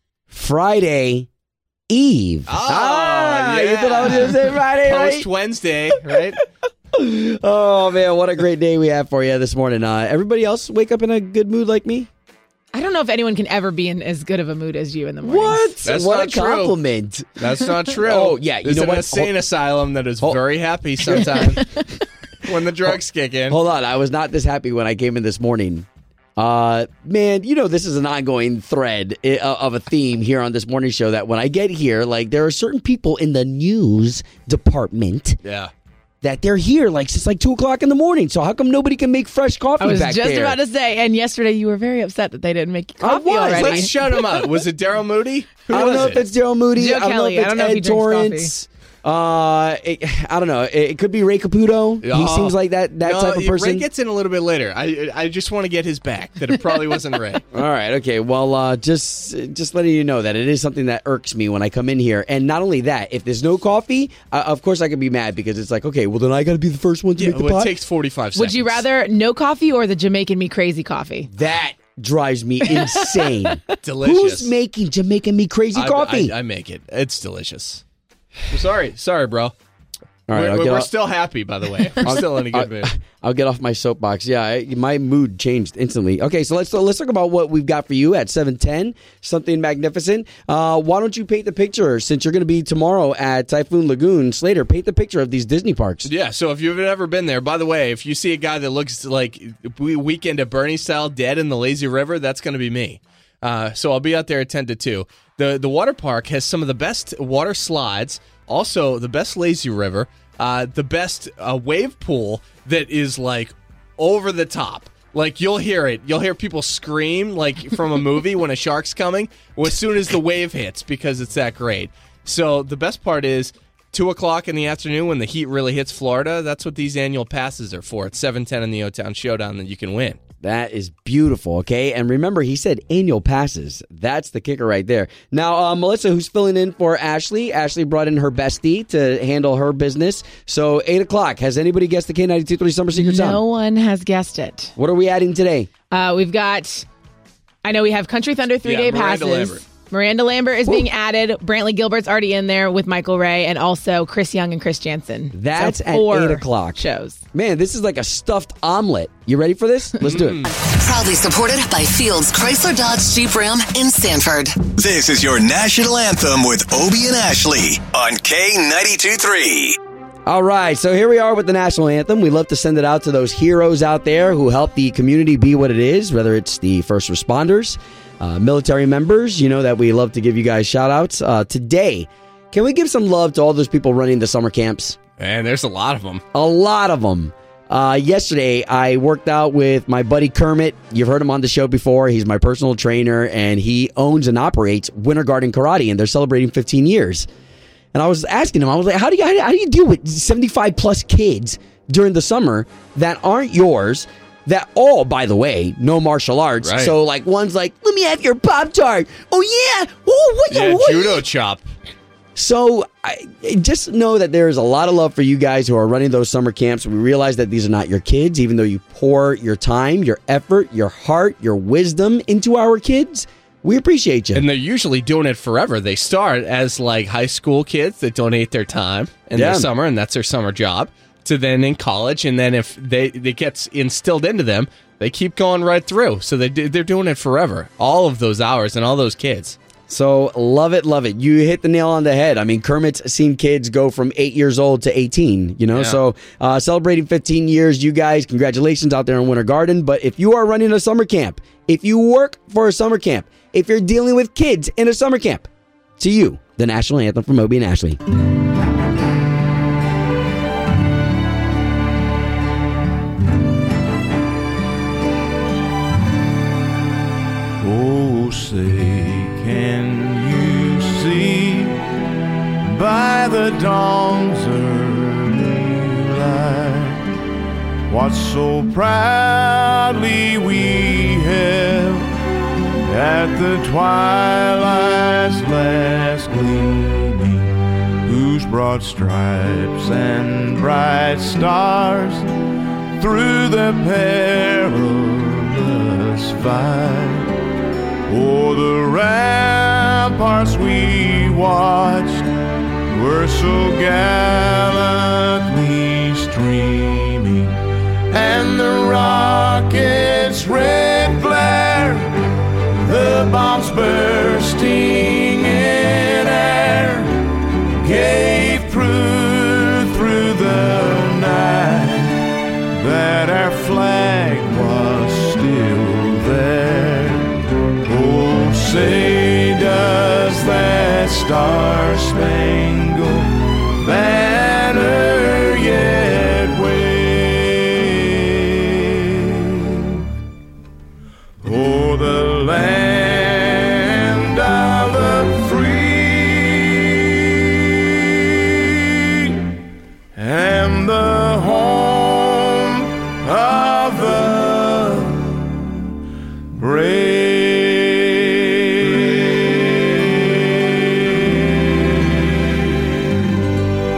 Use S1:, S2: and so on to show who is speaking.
S1: Friday Eve. Oh, you thought I was going to say Friday, right?
S2: Ah, Post Wednesday, right?
S1: Oh man, what a great day we have for you this morning. Uh, everybody else wake up in a good mood like me?
S3: I don't know if anyone can ever be in as good of a mood as you in the morning.
S1: What?
S2: That's
S1: what
S2: not
S1: a
S2: true.
S1: compliment.
S2: That's not true.
S1: Oh, yeah, you
S2: There's
S1: know
S2: an
S1: what?
S2: insane
S1: Hold-
S2: asylum that is very happy sometimes Oh. when the drugs kick in.
S1: Hold on, I was not this happy when I came in this morning. Uh, man, you know this is an ongoing thread i- uh, of a theme here on this morning show that when I get here, like there are certain people in the news department
S2: yeah.
S1: that they're here like since like two o'clock in the morning. So how come nobody can make fresh coffee
S3: I was
S1: back
S3: just
S1: there?
S3: about to say, and yesterday you were very upset that they didn't make you
S1: I
S3: coffee
S1: was.
S3: already.
S2: Let's shut him up. Was it Daryl Moody? Who
S1: I don't
S2: was
S1: know
S2: it?
S1: if it's Daryl Moody.
S3: Joe
S1: I don't
S3: Kelly.
S1: know if
S3: I
S1: it's
S3: don't know if
S1: Ed
S3: he drinks
S1: Torrance. Uh, it, I don't know. It, it could be Ray Caputo. He
S2: Oh.
S1: seems like that that
S2: no,
S1: type of
S2: it-
S1: person.
S2: Ray gets in a little bit later. I I just want to get his back that it probably wasn't Ray.
S1: All right. Okay. Well, uh, just just letting you know that it is something that irks me when I come in here, and not only that, if there's no coffee, uh, of course I could be mad because it's like, okay, well then I got to be the first one to
S2: Yeah,
S1: make the
S2: well, it
S1: pot.
S2: takes 45 seconds.
S3: Would you rather no coffee or the Jamaican me crazy coffee?
S1: that drives me insane.
S2: Delicious.
S1: Who's making Jamaican me crazy
S2: I-
S1: coffee?
S2: I, I make it. It's delicious. I'm sorry. Sorry, bro.
S1: All right.
S2: we're
S1: I'll
S2: we're-
S1: get
S2: we're
S1: off-
S2: still happy, by the way. We're still in a good mood.
S1: I'll get off my soapbox. Yeah, I, my mood changed instantly. Okay, so let's so let's talk about what we've got for you at seven ten. Something magnificent. Uh, why don't you paint the picture since you're going to be tomorrow at Typhoon Lagoon? Slater, paint the picture of these Disney parks.
S2: Yeah, so if you've ever been there, by the way, if you see a guy that looks like we- Weekend at Bernie style dead in the lazy river, that's going to be me. Uh, so I'll be out there at 10 to 2. The, the water park has some of the best water slides, also the best lazy river, uh, the best uh, wave pool that is like over the top. Like you'll hear it. You'll hear people scream like from a movie when a shark's coming well, as soon as the wave hits because it's that great. So the best part is two o'clock in the afternoon when the heat really hits Florida. That's what these annual passes are for. It's seven ten in the O Town Showdown that you can win.
S1: That is beautiful. Okay, and remember he said annual passes. That's the kicker right there. Now uh, Melissa, who's filling in for Ashley, Ashley brought in her bestie to handle her business. So eight o'clock. Has anybody guessed the K ninety two three Summer Secret
S3: No
S1: Sound?
S3: one has guessed it.
S1: What are we adding today?
S3: Uh, we've got, I know we have Country Thunder three day
S2: Yeah, Miranda
S3: passes.
S2: Lambert.
S3: Miranda Lambert is being added. Brantley Gilbert's already in there with Michael Ray and also Chris Young and Chris Jansen. So
S1: That's at
S3: four
S1: 8 o'clock.
S3: Shows.
S1: Man, this is like a stuffed omelet. You ready for this? Let's do it.
S3: Mm.
S4: Proudly supported by Fields Chrysler Dodge Jeep Ram in Sanford.
S5: This is your national anthem with Obie and Ashley on K92 3.
S1: All right, so here we are with the national anthem. We love to send it out to those heroes out there who help the community be what it is, whether it's the first responders, uh, military members, you know, that we love to give you guys shout outs. Uh, today, can we give some love to all those people running the summer camps?
S2: And there's a lot of them.
S1: A lot of them. Uh, yesterday, I worked out with my buddy Kermit. You've heard him on the show before. He's my personal trainer, and he owns and operates Winter Garden Karate, and they're celebrating 15 years. And I was asking him, I was like, "How do you how do you deal with 75 plus kids during the summer that aren't yours?" That all, by the way, no martial arts.
S2: Right.
S1: So like, one's like, "Let me have your pop tart." Oh yeah, oh what?
S2: Yeah,
S1: what-
S2: judo chop.
S1: so I just know that there is a lot of love for you guys who are running those summer camps. We realize that these are not your kids, even though you pour your time, your effort, your heart, your wisdom into our kids. We appreciate you.
S2: And they're usually doing it forever. They start as like high school kids that donate their time and
S1: Yeah.
S2: their summer, and that's their summer job. To then in college, and then if they it gets instilled into them, they keep going right through. So they do, they're doing it forever. All of those hours and all those kids.
S1: so love it, love it. You hit the nail on the head. I mean, Kermit's seen kids go from eight years old to 18, you know?
S2: Yeah.
S1: So uh, celebrating 15 years, you guys, congratulations out there in Winter Garden. But if you are running a summer camp, if you work for a summer camp, if you're dealing with kids in a summer camp, to you, the national anthem from Moby and Ashley.
S6: Oh, say, can you see by the dawn's early light what so proudly we hailed at the twilight's last gleaming, whose broad stripes and bright stars through the perilous fight. O'er Oh, the ramparts we watched were so gallantly streaming, and the rockets' red glare, the bombs bursting in air gave proof through the night that our flag was still there. Oh, say does that star spangled banner yet wave? Oh, the land of the free and the home of the brave.